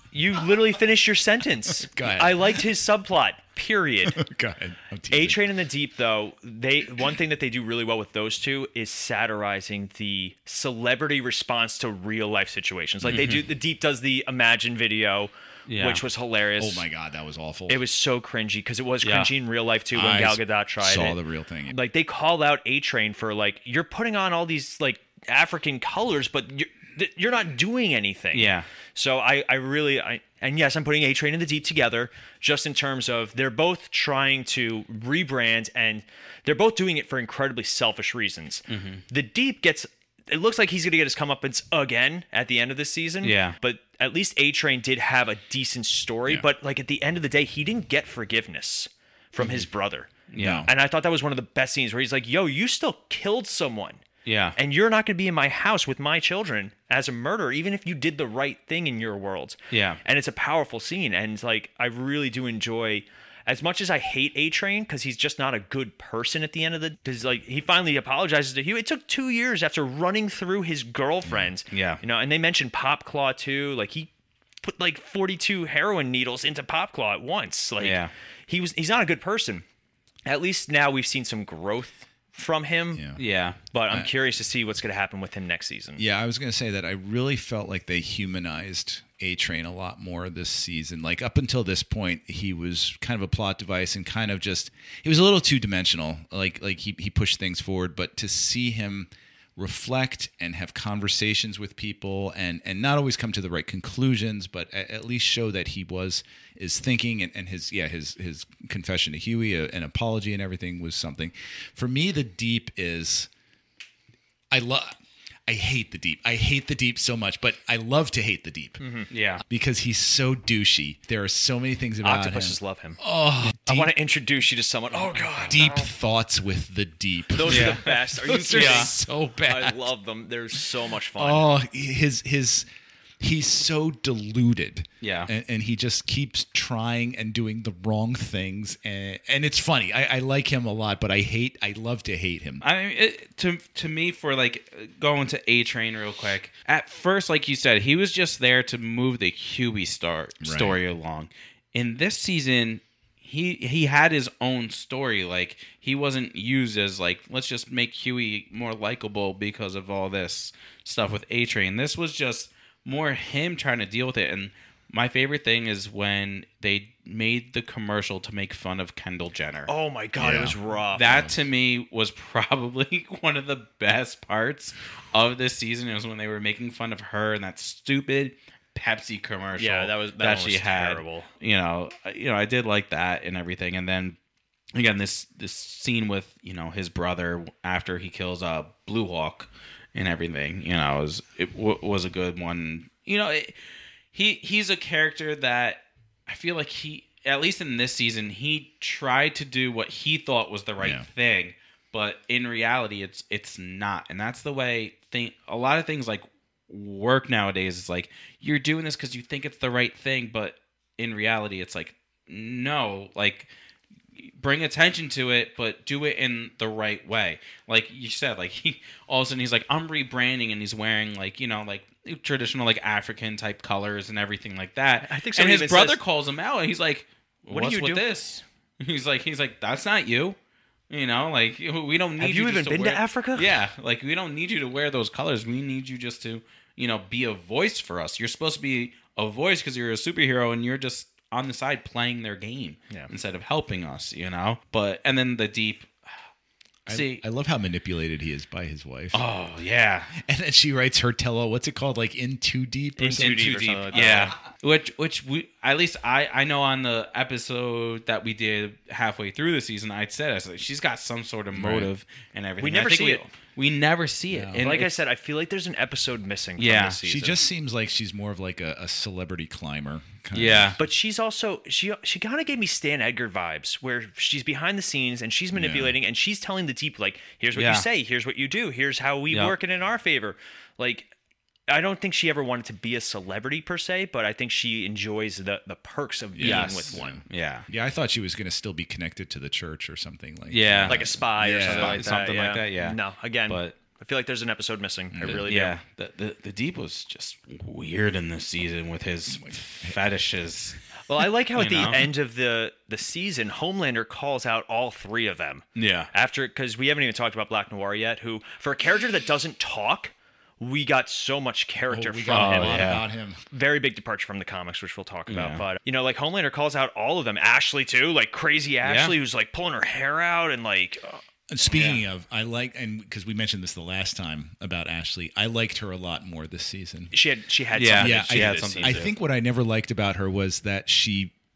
You literally finished your sentence. Go ahead. I liked his subplot. Period. Go ahead. I'm teasing. A Train and the Deep, though, they one thing that they do really well with those two is satirizing the celebrity response to real life situations. Like they do, Mm-hmm. the Deep does the Imagine video, Yeah. which was hilarious. Oh my god, that was awful. It was so cringy because it was Yeah. cringy in real life too when I Gal Gadot tried saw it. the real thing. Like they call out A Train for like you're putting on all these like African colors, but you're th- you're not doing anything. Yeah. So I I really I and yes I'm putting A Train and the Deep together just in terms of they're both trying to rebrand and they're both doing it for incredibly selfish reasons. Mm-hmm. The Deep gets. It looks like he's going to get his comeuppance again at the end of this season. Yeah. But at least A Train did have a decent story. Yeah. But like at the end of the day, he didn't get forgiveness from his brother. Yeah. And I thought that was one of the best scenes where he's like, yo, you still killed someone. Yeah. And you're not going to be in my house with my children as a murderer, even if you did the right thing in your world. Yeah. And it's a powerful scene. And like, I really do enjoy. As much as I hate A Train because he's just not a good person at the end of the, because like he finally apologizes to Hugh. It took two years after running through his girlfriend. Mm, Yeah. you know, and they mentioned Pop Claw too. Like he put like forty two heroin needles into Pop Claw at once. Like Yeah. he was he's not a good person. At least now we've seen some growth from him. Yeah. yeah. But I'm curious to see what's going to happen with him next season. Yeah, I was gonna say that I really felt like they humanized A Train a lot more this season. Like up until this point, he was kind of a plot device and kind of just he was a little two dimensional. Like like he he pushed things forward, but to see him reflect and have conversations with people and and not always come to the right conclusions but a- at least show that he was is thinking and, and his yeah his his confession to huey uh, an apology and everything was something for me the deep is I love. I hate the deep. I hate the deep so much, but I love to hate the deep Mm-hmm. Yeah. because he's so douchey. There are so many things about Octopuses him. love him. Oh, I want to introduce you to someone. Oh God, Deep thoughts with the deep. those are Yeah. the best. Are you Those are kidding? so I bad. love them. They're so much fun. oh, his his he's so deluded. Yeah. and, and he just keeps trying and doing the wrong things, and and it's funny. I, I like him a lot, but I hate. I love to hate him. I mean, it, to to me for like going to A Train real quick. At first, like you said, he was just there to move the Huey star story along. In this season, he he had his own story. Like he wasn't used as like let's just make Huey more likable because of all this stuff with A Train. This was just more him trying to deal with it. And my favorite thing is when they made the commercial to make fun of Kendall Jenner. Oh my God, Yeah. it was rough. That to me was probably one of the best parts of this season. It was when they were making fun of her and that stupid Pepsi commercial. Yeah, that was- that one was terrible. You know, you know, I did like that and everything. And then again, this this scene with you know his brother after he kills uh, Blue Hawk and everything. You know, it was it w- was a good one. You know, it, he he's a character that I feel like he at least in this season he tried to do what he thought was the right Yeah. thing, but in reality it's it's not. And that's the way thing a lot of things like work nowadays is like you're doing this cuz you think it's the right thing, but in reality it's like no, like bring attention to it, but do it in the right way. Like you said, like he all of a sudden he's like, I'm rebranding and he's wearing like, you know, like traditional like African type colors and everything like that. I think and somebody his even brother says- calls him out and he's like, What What are are you you with doing?" this? He's like he's like, That's not you. You know, like we don't need Have you just even to been to wear- Africa? Yeah. Like we don't need you to wear those colors. We need you just to, you know, be a voice for us. You're supposed to be a voice because you're a superhero and you're just on the side playing their game Yeah. instead of helping us, you know? But and then the deep see I love how manipulated he is by his wife. Oh yeah. And then she writes her tell what's it called? Like in too deep or In Too something? Deep or something like that. Yeah. Which which we at least I I know on the episode that we did halfway through the season I said I said she's got some sort of motive and everything. We And I never think see we, it. We never see it. And like I it's- said, I feel like there's an episode missing. Yeah. from this She season. just seems like she's more of like a, a celebrity climber. Kind yeah. But she's also she she kind of gave me Stan Edgar vibes, where she's behind the scenes and she's manipulating and she's telling the deep like, here's what Yeah. you say, here's what you do, here's how we Yeah. work it in our favor. Like, I don't think she ever wanted to be a celebrity per se, but I think she enjoys the the perks of being Yes. with one, Yeah. Yeah, I thought she was going to still be connected to the church or something like Yeah. like a spy or Yeah. something, like, Something that, like that, yeah. No, again, But- Mm, I feel like there's an episode missing. I really do. yeah, the, the the deep was just weird in this season with his fetishes. Well, I like how at the You know? end of the the season, Homelander calls out all three of them. Yeah. After, because we haven't even talked about Black Noir yet, who, for a character that doesn't talk, we got so much character Oh, we from got him. a lot yeah. about him. Very big departure from the comics, which we'll talk about. Yeah. But, you know, like Homelander calls out all of them. Ashley, too, like crazy Ashley, who's like pulling her hair out and like, uh, And Speaking of, I like and because we mentioned this the last time about Ashley, I liked her a lot more this season. she had, she had Yeah. something. Yeah, that I, she had did this something I season. too. think what I never liked about her was that she